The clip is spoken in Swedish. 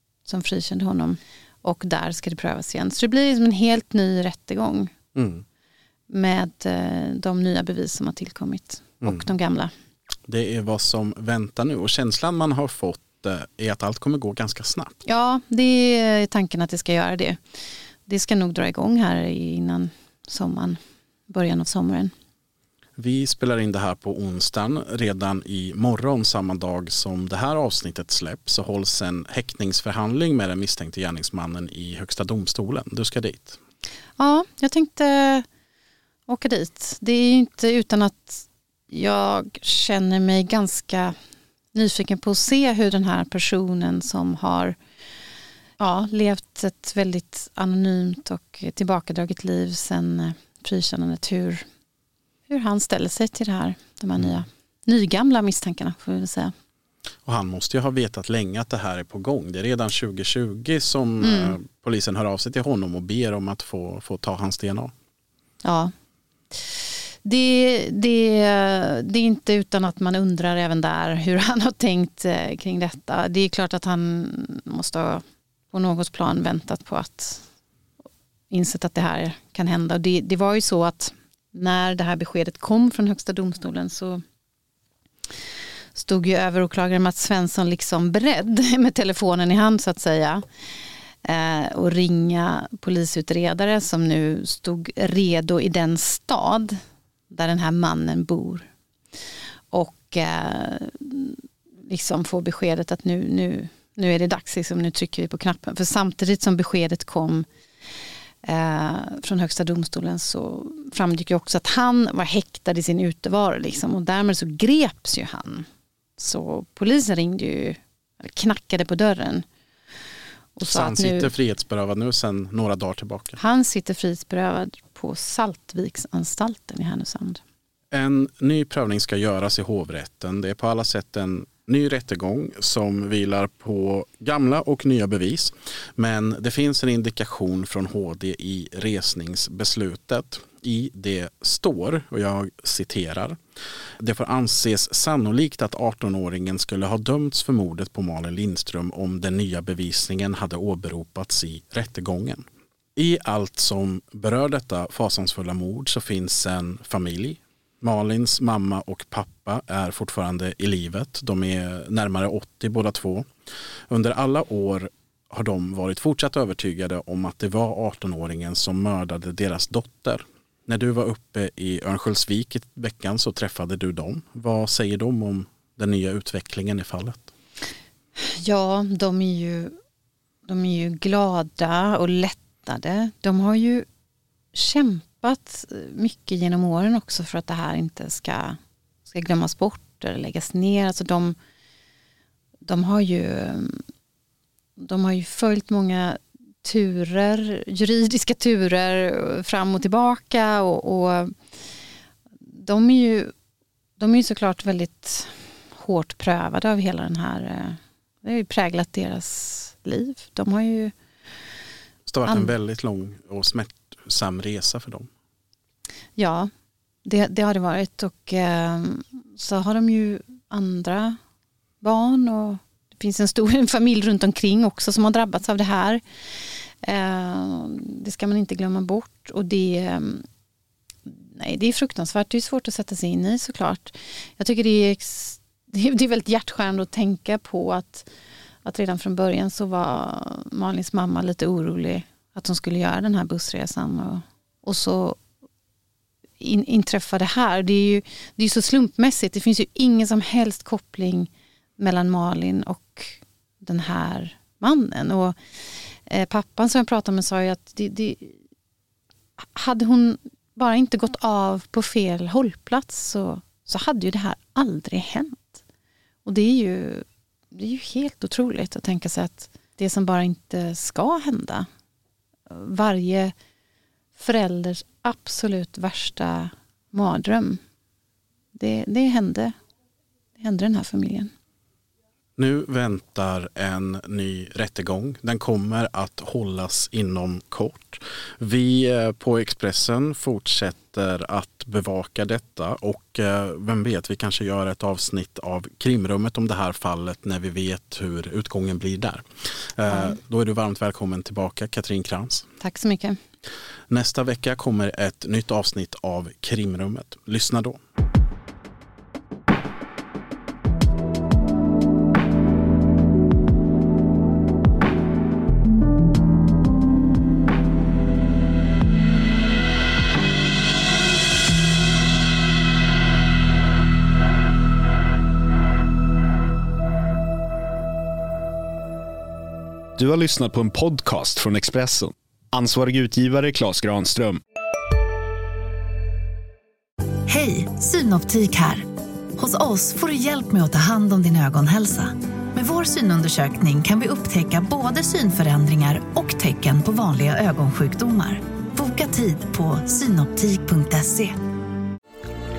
som frikände honom och där ska det prövas igen. Så det blir liksom en helt ny rättegång mm. med eh, de nya bevis som har tillkommit mm. och de gamla. Det är vad som väntar nu och känslan man har fått eh, är att allt kommer gå ganska snabbt. Ja, det är tanken att det ska göra det. Det ska nog dra igång här innan sommaren, början av sommaren. Vi spelar in det här på onsdagen. Redan i morgon, samma dag som det här avsnittet släpps, så hålls en häktningsförhandling med den misstänkte gärningsmannen i Högsta domstolen. Du ska dit. Ja, jag tänkte åka dit. Det är inte utan att jag känner mig ganska nyfiken på att se hur den här personen som har ja, levt ett väldigt anonymt och tillbakadraget liv sedan eh, frikännandet, hur hur han ställer sig till det här, de här mm. nya, nygamla misstankarna får vi väl säga. Och han måste ju ha vetat länge att det här är på gång. Det är redan 2020 som mm. Eh, polisen hör av sig till honom och ber om att få, få ta hans DNA. Ja. Det, det, det är inte utan att man undrar även där hur han har tänkt eh, kring detta. Det är klart att han måste ha på något plan väntat på att insett att det här kan hända. Det, det var ju så att när det här beskedet kom från Högsta domstolen så stod ju överåklagare Mats Svensson liksom beredd med telefonen i hand så att säga eh, och ringa polisutredare som nu stod redo i den stad där den här mannen bor. Och eh, liksom få beskedet att nu, nu, nu är det dags, liksom, nu trycker vi på knappen. För samtidigt som beskedet kom eh, från Högsta domstolen så framgick ju också att han var häktad i sin utevaro liksom, och därmed så greps ju han. Så polisen ringde ju, knackade på dörren. Och så han sitter nu, frihetsberövad nu sedan några dagar tillbaka? Han sitter frihetsberövad på Saltviksanstalten i Härnösand. En ny prövning ska göras i hovrätten. Det är på alla sätt en ny rättegång som vilar på gamla och nya bevis. Men det finns en indikation från HD i resningsbeslutet. I det står, och jag citerar, det får anses sannolikt att 18-åringen skulle ha dömts för mordet på Malin Lindström om den nya bevisningen hade åberopats i rättegången. I allt som berör detta fasansfulla mord så finns en familj Malins mamma och pappa är fortfarande i livet. De är närmare 80 båda två. Under alla år har de varit fortsatt övertygade om att det var 18-åringen som mördade deras dotter. När du var uppe i Örnsköldsvik i veckan så träffade du dem. Vad säger de om den nya utvecklingen i fallet? Ja, de är ju, de är ju glada och lättade. De har ju kämpat kämpat mycket genom åren också för att det här inte ska, ska glömmas bort eller läggas ner. Alltså de, de, har ju, de har ju följt många turer, juridiska turer fram och tillbaka och, och de är ju de är ju såklart väldigt hårt prövade av hela den här, det har ju präglat deras liv. De har ju det har varit en väldigt lång och smärtsam resa för dem. Ja, det, det har det varit och eh, så har de ju andra barn och det finns en stor familj runt omkring också som har drabbats av det här. Eh, det ska man inte glömma bort och det, eh, nej, det är fruktansvärt. Det är svårt att sätta sig in i såklart. Jag tycker det är, det är väldigt hjärtskärande att tänka på att, att redan från början så var Malins mamma lite orolig att hon skulle göra den här bussresan och, och så in, inträffade här? Det är ju det är så slumpmässigt. Det finns ju ingen som helst koppling mellan Malin och den här mannen. Och eh, pappan som jag pratade med sa ju att det, det, hade hon bara inte gått av på fel hållplats så, så hade ju det här aldrig hänt. Och det är ju, det är ju helt otroligt att tänka sig att det som bara inte ska hända. Varje förälders absolut värsta mardröm. Det, det hände. Det hände den här familjen. Nu väntar en ny rättegång. Den kommer att hållas inom kort. Vi eh, på Expressen fortsätter att bevaka detta och eh, vem vet, vi kanske gör ett avsnitt av krimrummet om det här fallet när vi vet hur utgången blir där. Mm. Då är du varmt välkommen tillbaka Katrin Krantz. Tack så mycket. Nästa vecka kommer ett nytt avsnitt av krimrummet. Lyssna då. Du har lyssnat på en podcast från Expressen. Ansvarig utgivare Klas Granström. Hej, Synoptik här. Hos oss får du hjälp med att ta hand om din ögonhälsa. Med vår synundersökning kan vi upptäcka både synförändringar och tecken på vanliga ögonsjukdomar. Boka tid på synoptik.se.